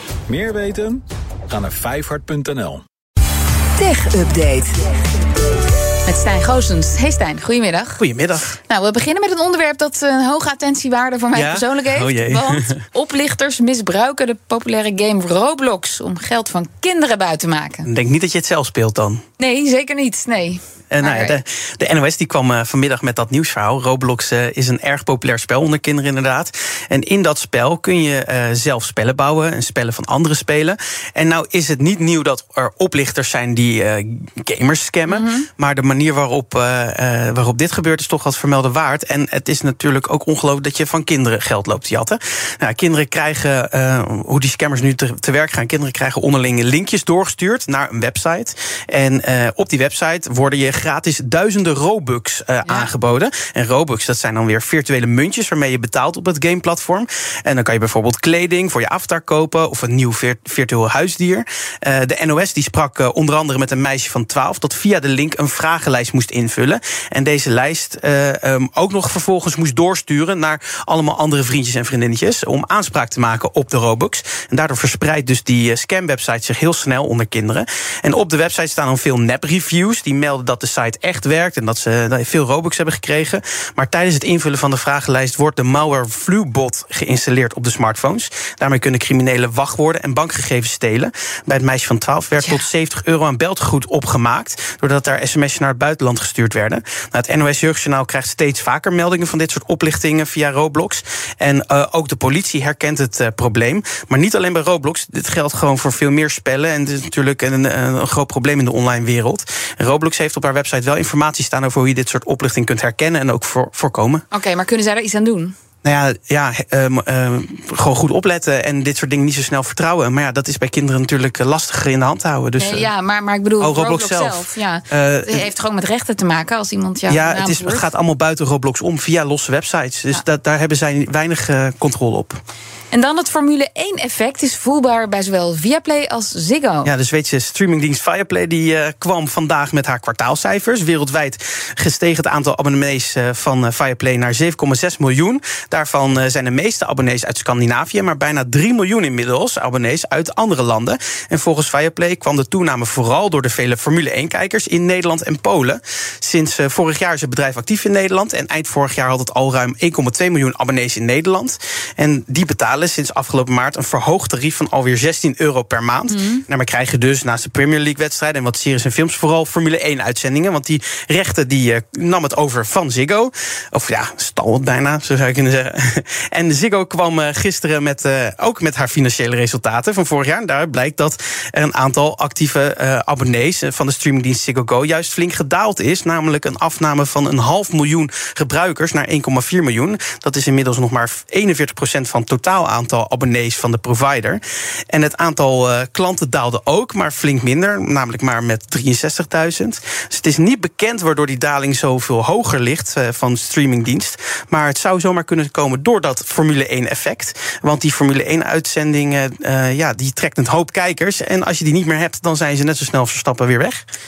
Meer weten? Ga naar vijfhart.nl. Tech Update. Met Stijn Goosens. Hey Stijn, goedemiddag. Goedemiddag. Nou, we beginnen met een onderwerp dat een hoge attentiewaarde voor mij Ja? persoonlijk heeft. Oh jee. Want oplichters misbruiken de populaire game Roblox om geld van kinderen buiten te maken. Ik denk niet dat je het zelf speelt dan. Nee, zeker niet. Nee. Eh, nou ja, de, de NOS die kwam eh, vanmiddag met dat nieuwsverhaal. Roblox eh, is een erg populair spel onder kinderen inderdaad. En in dat spel kun je zelf spellen bouwen en spellen van anderen spelen. En nou is het niet nieuw dat er oplichters zijn die gamers scammen. Mhm. Maar de manier waarop, waarop dit gebeurt is toch wat vermelden waard. En het is natuurlijk ook ongelooflijk dat je van kinderen geld loopt te jatten. Nou, kinderen krijgen, hoe die scammers nu te, te werk gaan... kinderen krijgen onderlinge linkjes doorgestuurd naar een website. En eh, op die website worden je gratis duizenden Robux eh, aangeboden. En Robux, dat zijn dan weer virtuele muntjes... waarmee je betaalt op het gameplatform. En dan kan je bijvoorbeeld kleding voor je avatar kopen... of een nieuw vir- virtueel huisdier. Eh, de NOS die sprak onder andere met een meisje van 12... dat via de link een vragenlijst moest invullen. En deze lijst eh, ehm, ook nog vervolgens moest doorsturen... naar allemaal andere vriendjes en vriendinnetjes... om aanspraak te maken op de Robux. En daardoor verspreidt dus die eh, scam-website zich heel snel onder kinderen. En op de website staan dan veel nep-reviews... die melden dat de site echt werkt en dat ze veel Robux hebben gekregen. Maar tijdens het invullen van de vragenlijst... wordt de malware Flubot geïnstalleerd op de smartphones. Daarmee kunnen criminelen wachtwoorden en bankgegevens stelen. Bij het meisje van 12 werd tot 70 euro aan beltegoed opgemaakt... doordat daar sms'jes naar het buitenland gestuurd werden. Nou, het NOS Jeugdjournaal krijgt steeds vaker meldingen... van dit soort oplichtingen via Roblox. En eh, ook de politie herkent het eh, probleem. Maar niet alleen bij Roblox. Dit geldt gewoon voor veel meer spellen. En dit is natuurlijk een, een groot probleem in de online wereld. En Roblox heeft op haar website wel informatie staan... over hoe je dit soort oplichting kunt herkennen en ook voor, voorkomen. Oké, maar kunnen zij daar iets aan doen? Nou ja, ja ehm, ehm, gewoon goed opletten en dit soort dingen niet zo snel vertrouwen. Maar ja, dat is bij kinderen natuurlijk lastiger in de hand te houden. Dus, nee, eh, ja, maar, maar ik bedoel, oh, Roblox zelf. zelf. ja. Het heeft gewoon met rechten te maken als iemand jou ja, het, is, het gaat allemaal buiten Roblox om via losse websites. Dus Ja. dat, daar hebben zij weinig eh, controle op. En dan het Formule 1-effect is voelbaar bij zowel Viaplay als Ziggo. Ja, de Zweedse streamingdienst Viaplay die, eh, kwam vandaag met haar kwartaalcijfers. Wereldwijd gestegen het aantal abonnees eh, van eh, Viaplay naar 7,6 miljoen. Daarvan zijn de meeste abonnees uit Scandinavië, maar bijna 3 miljoen inmiddels abonnees uit andere landen. En volgens Viaplay kwam de toename vooral door de vele Formule 1-kijkers in Nederland en Polen. Sinds vorig jaar is het bedrijf actief in Nederland. En eind vorig jaar had het al ruim 1,2 miljoen abonnees in Nederland. En die betalen sinds afgelopen maart een verhoogd tarief van alweer 16 euro per maand. En we krijgen dus naast de Premier League wedstrijden en wat series en films vooral Formule 1 uitzendingen. Want die rechten die eh, nam het over van Ziggo. Of ja, stal het bijna, zo zou je kunnen zeggen. En Ziggo kwam eh, gisteren met, eh, ook met haar financiële resultaten van vorig jaar. En daar blijkt dat er een aantal actieve abonnees van de streamingdienst Ziggo Go juist flink gedaald is. Namelijk een afname van een half miljoen gebruikers naar 1,4 miljoen. Dat is inmiddels nog maar 41% van het aantal abonnees van de provider. En het aantal eh, klanten daalde ook, maar flink minder. Namelijk maar met 63.000. Dus het is niet bekend waardoor die daling zoveel hoger ligt eh, van streamingdienst. Maar het zou zomaar kunnen komen door dat Formule 1 effect. Want die Formule 1 uitzending, eh, ja, die trekt een hoop kijkers. En als je die niet meer hebt, dan zijn ze net zo snel verstappen weer weg.